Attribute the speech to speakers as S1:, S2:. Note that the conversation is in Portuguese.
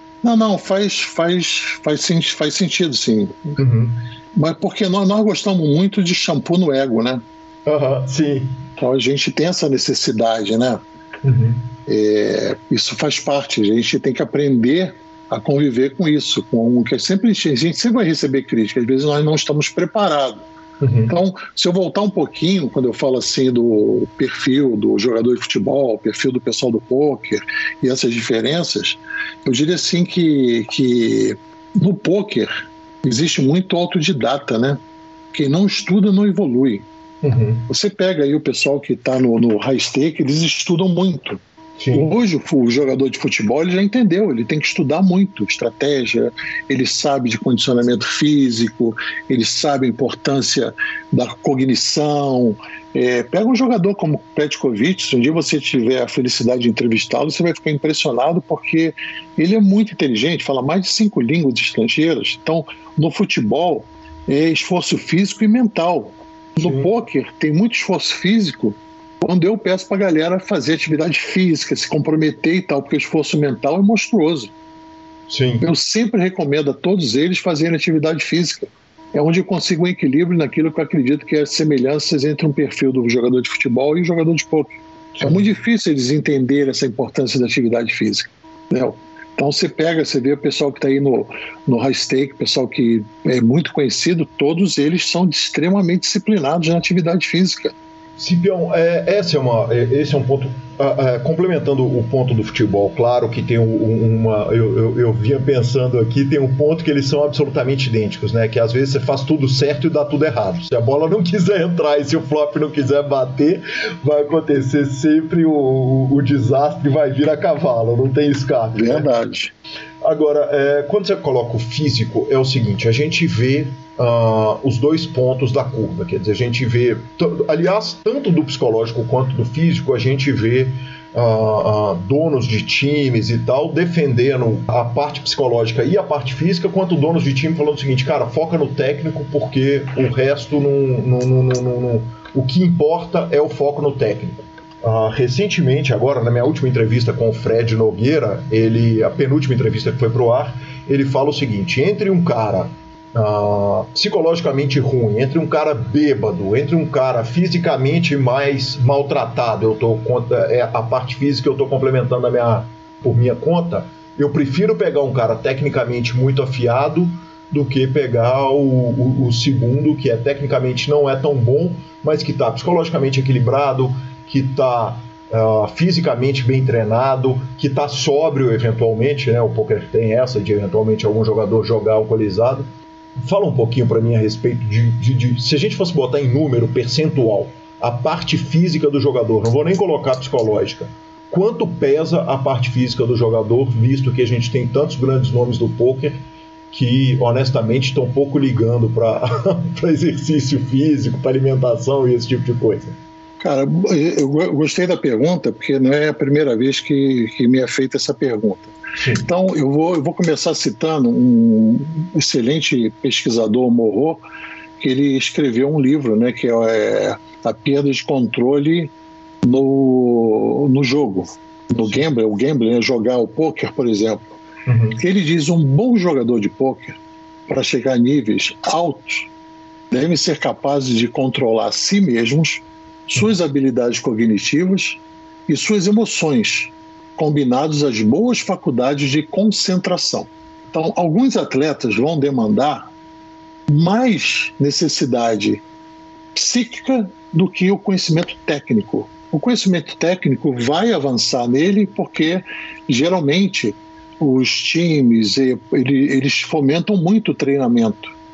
S1: Não, não, faz, faz, faz, faz sentido, sim. Uhum. Mas porque nós, nós gostamos muito de shampoo no ego, né?
S2: Uhum, sim.
S1: Então a gente tem essa necessidade, né? Uhum. É, isso faz parte, a gente tem que aprender a conviver com isso, com que sempre a gente sempre vai receber críticas, às vezes nós não estamos preparados. Uhum. Então, se eu voltar um pouquinho, quando eu falo assim do perfil do jogador de futebol, perfil do pessoal do poker e essas diferenças, eu diria assim que, que no poker existe muito autodidata, né? Quem não estuda não evolui. Uhum. Você pega aí o pessoal que está no, no high stake, eles estudam muito. Sim. Hoje o jogador de futebol ele já entendeu, ele tem que estudar muito estratégia, ele sabe de condicionamento físico, ele sabe a importância da cognição. É, pega um jogador como Petkovic, se um dia você tiver a felicidade de entrevistá-lo, você vai ficar impressionado porque ele é muito inteligente, fala mais de cinco línguas estrangeiras. Então, no futebol, é esforço físico e mental. No Sim. poker, tem muito esforço físico quando eu peço para a galera fazer atividade física, se comprometer e tal, porque o esforço mental é monstruoso.
S2: Sim.
S1: Eu sempre recomendo a todos eles fazerem atividade física. É onde eu consigo um equilíbrio naquilo que eu acredito que é as semelhanças entre um perfil do jogador de futebol e o jogador de poker. É muito difícil eles entenderem essa importância da atividade física. Né? Então você pega, você vê o pessoal que está aí no, no high stake, pessoal que é muito conhecido, todos eles são extremamente disciplinados na atividade física.
S2: Cipião, é, esse, é uma, é, esse é um ponto. Uh, uh, complementando o ponto do futebol, claro que tem uma. Eu, eu, eu, vinha pensando aqui, tem um ponto que eles são absolutamente idênticos, né? Que às vezes você faz tudo certo e dá tudo errado. Se a bola não quiser entrar e se o flop não quiser bater, vai acontecer sempre o, o, o desastre vai vir a cavalo, não tem escape.
S1: Né? Verdade.
S2: Né? Agora, é, quando você coloca o físico, é o seguinte: a gente vê uh, os dois pontos da curva. Quer dizer, a gente vê, aliás, tanto do psicológico quanto do físico, a gente vê uh, uh, donos de times e tal defendendo a parte psicológica e a parte física, quanto donos de time falando o seguinte, cara, foca no técnico porque o resto não, não, não, não, o que importa é o foco no técnico. Uh, recentemente, agora na minha última entrevista com o Fred Nogueira, ele, a penúltima entrevista que foi pro ar, ele fala o seguinte: entre um cara uh, psicologicamente ruim, entre um cara bêbado, entre um cara fisicamente mais maltratado, eu tô conta é a parte física eu estou complementando a minha por minha conta, eu prefiro pegar um cara tecnicamente muito afiado do que pegar o, o, o segundo que é tecnicamente não é tão bom, mas que está psicologicamente equilibrado, que está Uh, ah, fisicamente bem treinado, que está sóbrio eventualmente, né? O poker tem essa de eventualmente algum jogador jogar alcoolizado. Fala um pouquinho para mim a respeito de, de, de, se a gente fosse botar em número percentual a parte física do jogador, não vou nem colocar psicológica. Quanto pesa a parte física do jogador, visto que a gente tem tantos grandes nomes do poker que honestamente estão pouco ligando para exercício físico, para alimentação e esse tipo de coisa?
S1: Cara, eu gostei da pergunta, porque não é a primeira vez que, que me é feita essa pergunta. Sim. Então, eu vou, eu vou começar citando um excelente pesquisador, Morro, que ele escreveu um livro, né, que é A Perda de Controle no, no Jogo, no gambler. O gambler é jogar o poker, por exemplo. Uhum. Ele diz um bom jogador de poker, para chegar a níveis altos, deve ser capaz de controlar a si mesmos suas habilidades cognitivas e suas emoções, combinados às boas faculdades de concentração. Então, alguns atletas vão demandar mais necessidade psíquica do que o conhecimento técnico. O conhecimento técnico vai avançar nele porque geralmente os times eles fomentam muito o treinamento.